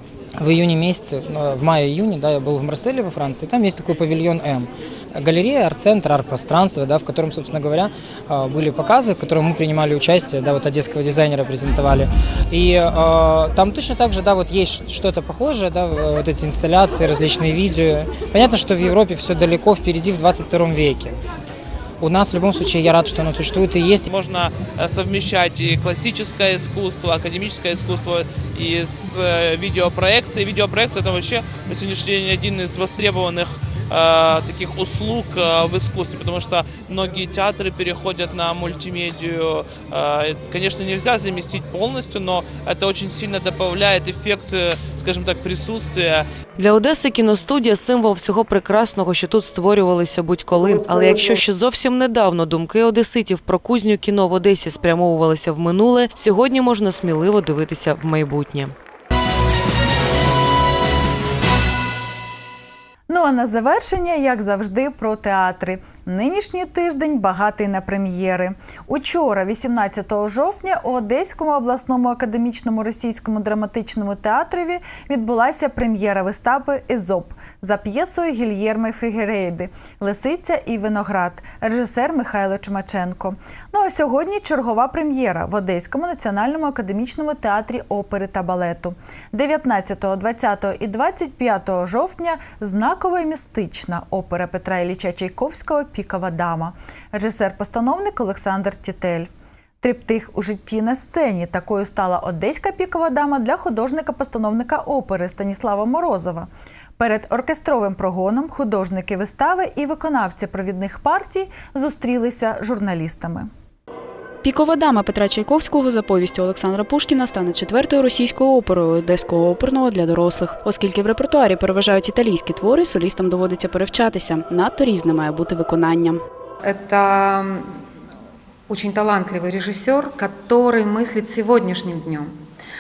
в июне месяце, э, в мае-июне, да, я был в Марселе во Франции, там есть такой павильон М. Галерея, арт-центр, арт-пространство, да, в котором, собственно говоря, э, были показы, в которых мы принимали участие, да, вот одесского дизайнера презентовали. И э, там точно так же, да, вот есть что-то похожее, да, вот эти инсталляции, различные видео. Понятно, что в Европе все далеко впереди в 22 веке у нас в любом случае я рад, что оно существует и есть. Можно э, совмещать и классическое искусство, академическое искусство и с э, видеопроекцией. Видеопроекция – это вообще на сегодняшний день один из востребованных Э, таких услуг э, в искусстве, потому что многие театры переходят на мультимедию. Э, конечно, нельзя заместить полностью, но это очень сильно добавляет эффект, скажем так, присутствия. Для Одеси кіностудія символ всього прекрасного, що тут створювалися будь-коли. Ну, Але якщо ще зовсім недавно думки одеситів про кузню кіно в Одесі спрямовувалися в минуле, сьогодні можна сміливо дивитися в майбутнє. Ну а на завершення, як завжди, про театри. Нинішній тиждень багатий на прем'єри. Учора, 18 жовтня, у Одеському обласному академічному російському драматичному театрові відбулася прем'єра вистави Езоп за п'єсою Гільєрми Фігерейди Лисиця і виноград, режисер Михайло Чумаченко. Ну а сьогодні чергова прем'єра в Одеському національному академічному театрі опери та балету. 19, 20 і 25 жовтня знакова і містична опера Петра Ілліча Чайковського Пікова дама, режисер-постановник Олександр Тітель. Триптих у житті на сцені такою стала одеська пікова дама для художника-постановника опери Станіслава Морозова. Перед оркестровим прогоном художники вистави і виконавці провідних партій зустрілися з журналістами. Пікова дама Петра Чайковського за повістю Олександра Пушкіна стане четвертою російською оперою одеського оперного для дорослих, оскільки в репертуарі переважають італійські твори, солістам доводиться перевчатися. Надто різне має бути виконання. Це дуже талантливий режисер, який мислить сьогоднішнім днем.